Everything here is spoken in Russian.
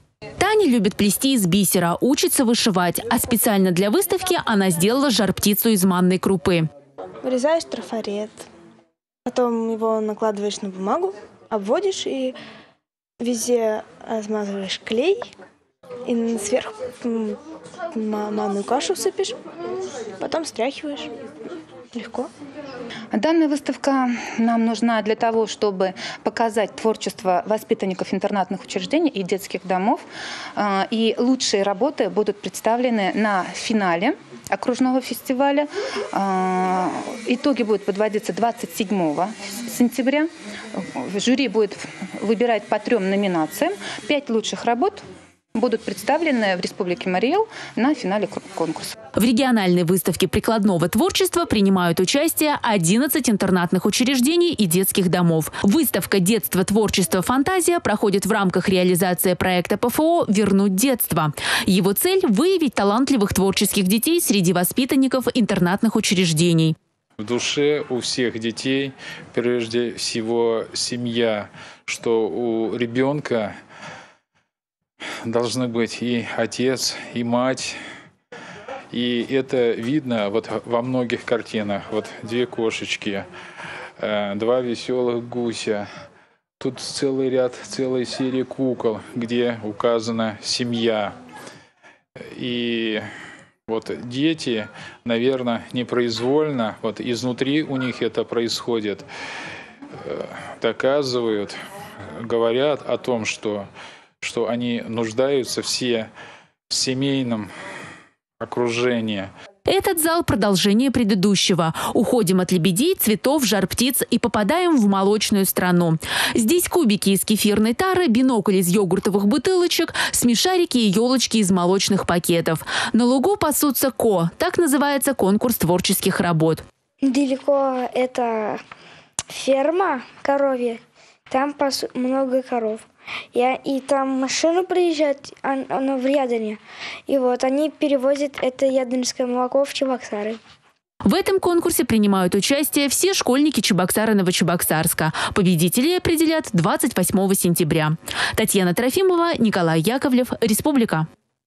Таня любит плести из бисера, учится вышивать, а специально для выставки она сделала жар-птицу из манной крупы. Вырезаешь трафарет, потом его накладываешь на бумагу, обводишь и везде смазываешь клей и сверху манную кашу сыпешь, потом стряхиваешь. Легко. Данная выставка нам нужна для того, чтобы показать творчество воспитанников интернатных учреждений и детских домов. А, и лучшие работы будут представлены на финале окружного фестиваля. А, итоги будут подводиться 27 сентября. Жюри будет выбирать по трем номинациям. Пять лучших работ будут представлены в Республике Мариэл на финале конкурса. В региональной выставке прикладного творчества принимают участие 11 интернатных учреждений и детских домов. Выставка «Детство, творчество, фантазия» проходит в рамках реализации проекта ПФО «Вернуть детство». Его цель – выявить талантливых творческих детей среди воспитанников интернатных учреждений. В душе у всех детей прежде всего семья, что у ребенка должны быть и отец, и мать. И это видно вот во многих картинах. Вот две кошечки, э, два веселых гуся. Тут целый ряд, целая серия кукол, где указана семья. И вот дети, наверное, непроизвольно, вот изнутри у них это происходит, э, доказывают, говорят о том, что что они нуждаются все в семейном окружении. Этот зал – продолжение предыдущего. Уходим от лебедей, цветов, жар-птиц и попадаем в молочную страну. Здесь кубики из кефирной тары, бинокль из йогуртовых бутылочек, смешарики и елочки из молочных пакетов. На лугу пасутся ко. Так называется конкурс творческих работ. Далеко это ферма коровья. Там пасу много коров. Я, и там машину приезжает, она в Ядане. И вот они перевозят это ядерское молоко в Чебоксары. В этом конкурсе принимают участие все школьники Чебоксара Новочебоксарска. Победителей определят 28 сентября. Татьяна Трофимова, Николай Яковлев, Республика.